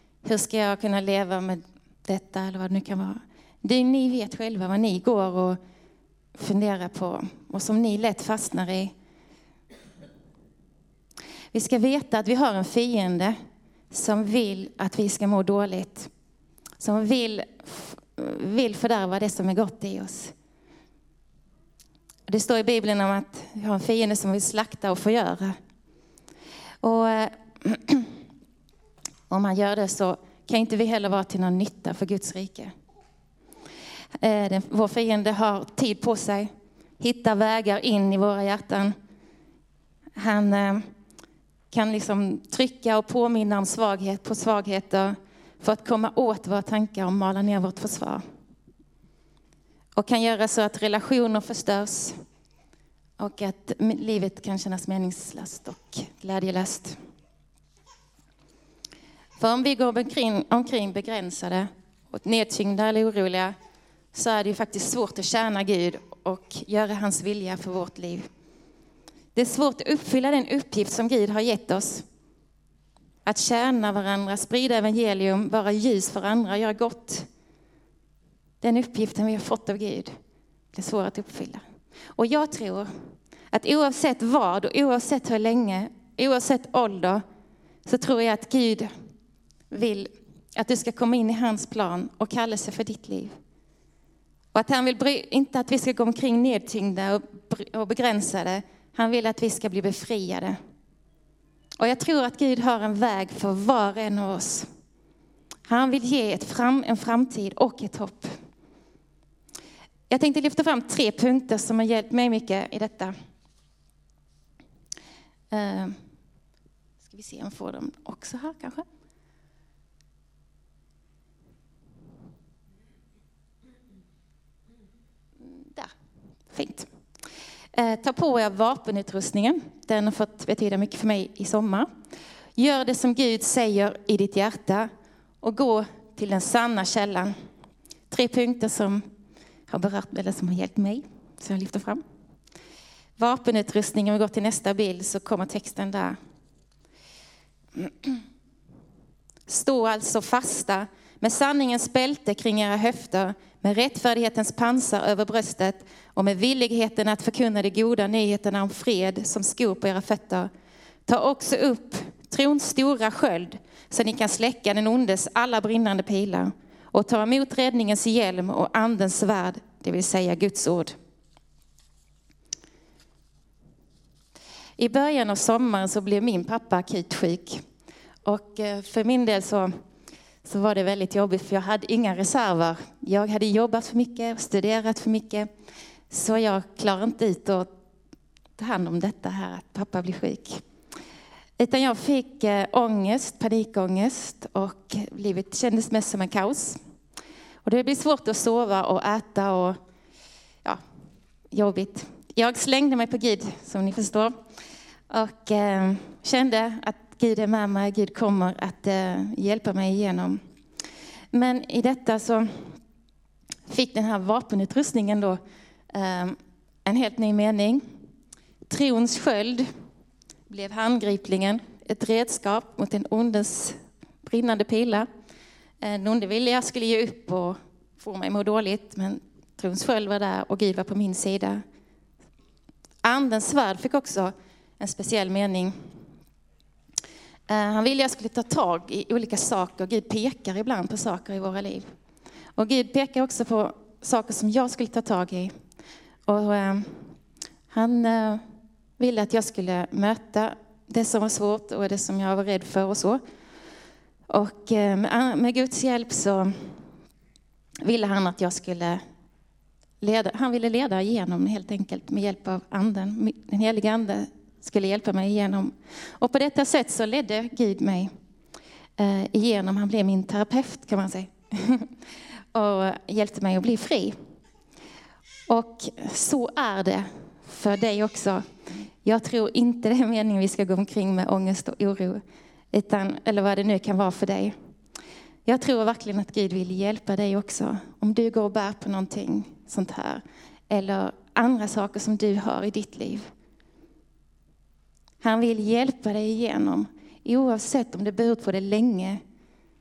Hur ska jag kunna leva med detta eller vad det nu kan vara. Det, ni vet själva vad ni går och funderar på och som ni lätt fastnar i. Vi ska veta att vi har en fiende som vill att vi ska må dåligt. Som vill, vill fördärva det som är gott i oss. Det står i Bibeln om att vi har en fiende som vill slakta och förgöra. Och eh, om han gör det så kan inte vi heller vara till någon nytta för Guds rike. Eh, vår fiende har tid på sig, hittar vägar in i våra hjärtan. Han eh, kan liksom trycka och påminna om svaghet på svagheter för att komma åt våra tankar och mala ner vårt försvar. Och kan göra så att relationer förstörs, och att livet kan kännas meningslöst och glädjelöst. För om vi går omkring, omkring begränsade, och nedtyngda eller oroliga så är det ju faktiskt svårt att tjäna Gud och göra hans vilja för vårt liv. Det är svårt att uppfylla den uppgift som Gud har gett oss. Att tjäna varandra, sprida evangelium, vara ljus för andra, göra gott. Den uppgiften vi har fått av Gud, det är svår att uppfylla. Och jag tror att oavsett vad och oavsett hur länge, oavsett ålder, så tror jag att Gud vill att du ska komma in i hans plan och kallelse för ditt liv. Och att han vill inte att vi ska gå omkring nedtyngda och begränsade. Han vill att vi ska bli befriade. Och jag tror att Gud har en väg för var och en av oss. Han vill ge ett fram, en framtid och ett hopp. Jag tänkte lyfta fram tre punkter som har hjälpt mig mycket i detta. Eh, ska vi se om jag får dem också här kanske. Där, fint. Eh, ta på er vapenutrustningen. Den har fått betyda mycket för mig i sommar. Gör det som Gud säger i ditt hjärta och gå till den sanna källan. Tre punkter som har berört eller som har hjälpt mig, som jag lyfter fram. Vapenutrustning, om vi går till nästa bild så kommer texten där. Stå alltså fasta med sanningens bälte kring era höfter, med rättfärdighetens pansar över bröstet och med villigheten att förkunna de goda nyheterna om fred som skor på era fötter. Ta också upp trons stora sköld så ni kan släcka den ondes alla brinnande pilar och ta emot räddningens hjälm och andens svärd, det vill säga Guds ord. I början av sommaren så blev min pappa akut sjuk. Och eh, för min del så, så var det väldigt jobbigt för jag hade inga reserver. Jag hade jobbat för mycket, studerat för mycket. Så jag klarade inte ut att ta hand om detta här att pappa blir sjuk. Utan jag fick eh, ångest, panikångest och livet kändes mest som en kaos. Och det blev svårt att sova och äta och ja, jobbigt. Jag slängde mig på Gud, som ni förstår. Och eh, kände att Gud är med mig, Gud kommer att eh, hjälpa mig igenom. Men i detta så fick den här vapenutrustningen då eh, en helt ny mening. Trons sköld blev handgripligen ett redskap mot en ondes brinnande pilar. Eh, den onde ville jag skulle ge upp och få mig må dåligt, men trons sköld var där och Gud var på min sida. Andens svärd fick också en speciell mening. Eh, han ville jag skulle ta tag i olika saker. Gud pekar ibland på saker i våra liv. Och Gud pekar också på saker som jag skulle ta tag i. Och eh, han eh, ville att jag skulle möta det som var svårt och det som jag var rädd för och så. Och eh, med Guds hjälp så ville han att jag skulle leda, han ville leda igenom helt enkelt med hjälp av anden. Den helige ande skulle hjälpa mig igenom. Och på detta sätt så ledde Gud mig eh, igenom. Han blev min terapeut kan man säga. och hjälpte mig att bli fri. Och så är det för dig också. Jag tror inte det är meningen vi ska gå omkring med ångest och oro, utan, eller vad det nu kan vara för dig. Jag tror verkligen att Gud vill hjälpa dig också. Om du går och bär på någonting sånt här, eller andra saker som du har i ditt liv. Han vill hjälpa dig igenom, oavsett om det burit på det länge